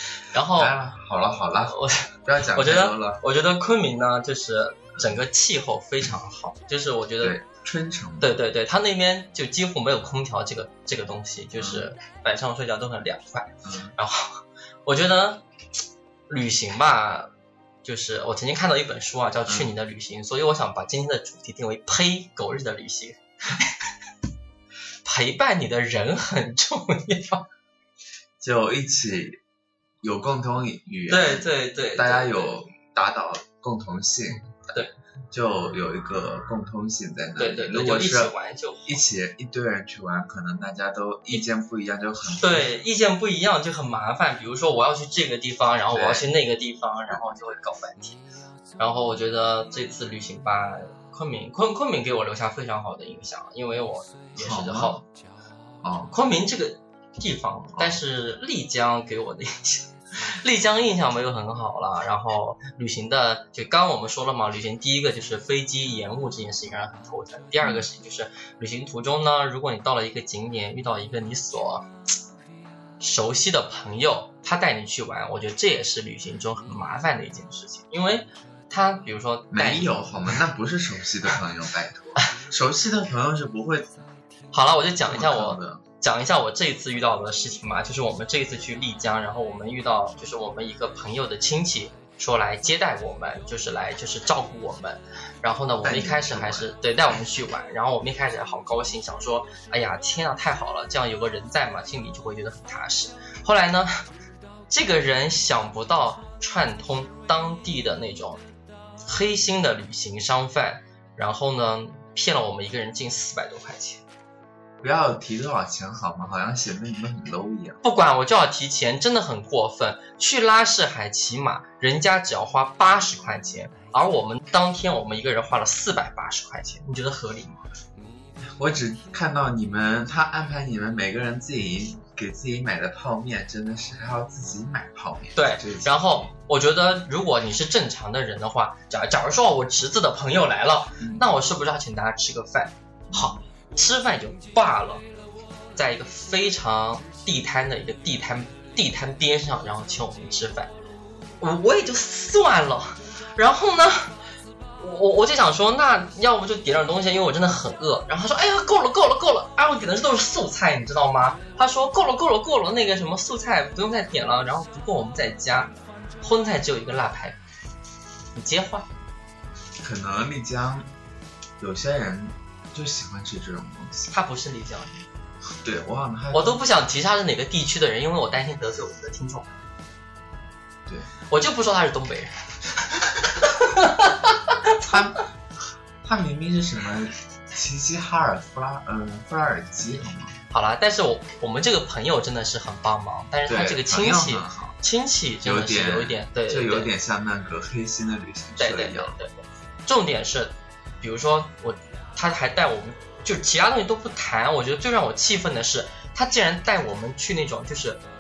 然后哎呀，好了好了，我不要讲哦我太觉多得了。我觉得昆明呢，就是整个气候非常好，就是我觉得对，春城对对对，他那边就几乎没有空调这个这个东西，就是晚上睡觉都很凉快。嗯然后我觉得旅行吧，就是我曾经看到一本书啊，叫《去你的旅行》，所以我想把今天的主题定为“呸，狗日的旅行”， 陪伴你的人很重要。就一起有共同语言，对对对，大家对有达到共同性，对，就有一个共通性在那里。对对如对，果就一是起玩就好。一起一堆人去玩，可能大家都意见不一样，就很，对，意见不一样就很麻烦。比如说我要去这个地方，然后我要对去那个地方，然后就会搞半天。然后我觉得这次旅行吧，昆明昆昆明给我留下非常好的影响，因为我也好是吗好哦，昆明这个地方，啊但是丽江给我的印象， 丽江印象没有很好了。然后旅行的，就刚刚我们说了嘛，旅行第一个就是飞机延误这件事情让人很头疼，第二个事情就是旅行途中呢，如果你到了一个景点，遇到一个你所熟悉的朋友，他带你去玩，我觉得这也是旅行中很麻烦的一件事情，因为他比如说带没你有好吗？那不是熟悉的朋友，拜 托，熟悉的朋友是不会好了，我就讲一下这么我搞的讲一下我这一次遇到的事情嘛，就是我们这一次去丽江，然后我们遇到就是我们一个朋友的亲戚说来接待我们，就是来就是照顾我们。然后呢，我带们一你开们始去还玩是对带我们去玩，然后我们一开始还好高兴，想说，哎呀，天啊，太好了，这样有个人在嘛，心里就会觉得很踏实。后来呢，这个人想不到串通当地的那种黑心的旅行商贩，然后呢，骗了我们一个人近四百多块钱。不要提多少钱好吗？好像显得你们很 low 一样。不管我就要提钱，真的很过分。去拉市海骑马，人家只要花八十块钱，而我们当天我们一个人花了四百八十块钱，你觉得合理吗？我只看到你们，他安排你们每个人自己给自己买的泡面，真的是还要自己买泡面。对这一集然后我觉得，如果你是正常的人的话，假假如说我侄子的朋友来了，嗯那我是不是要请大家吃个饭？好，吃饭也就罢了，在一个非常地摊的一个地摊地摊边上，然后请我们吃饭，我我也就算了。然后呢，我我就想说，那要不就点点东西，因为我真的很饿。然后他说，哎呀，够了够了够了，啊，我点的这都是素菜，你知道吗？他说够了够了够了，那个什么素菜不用再点了，然后不够我们再加，荤菜只有一个辣排，你接话。可能丽江有些人就喜欢吃这种东西。他不是丽江人，对我忘了他，我都不想提他是哪个地区的人，因为我担心得罪我们的听众。对，我就不说他是东北人。 他他明明是什么齐齐哈尔弗拉嗯弗拉尔基好吗？好啦，但是我我们这个朋友真的是很帮忙，但是他对，这个朋亲友戚很好，亲戚真的是有点有一点对，就对有点像那个黑心的旅行对社对一对样。对对。重点是，比如说我，他还带我们，就其他东西都不谈。我觉得最让我气愤的是，他竟然带我们去那种就是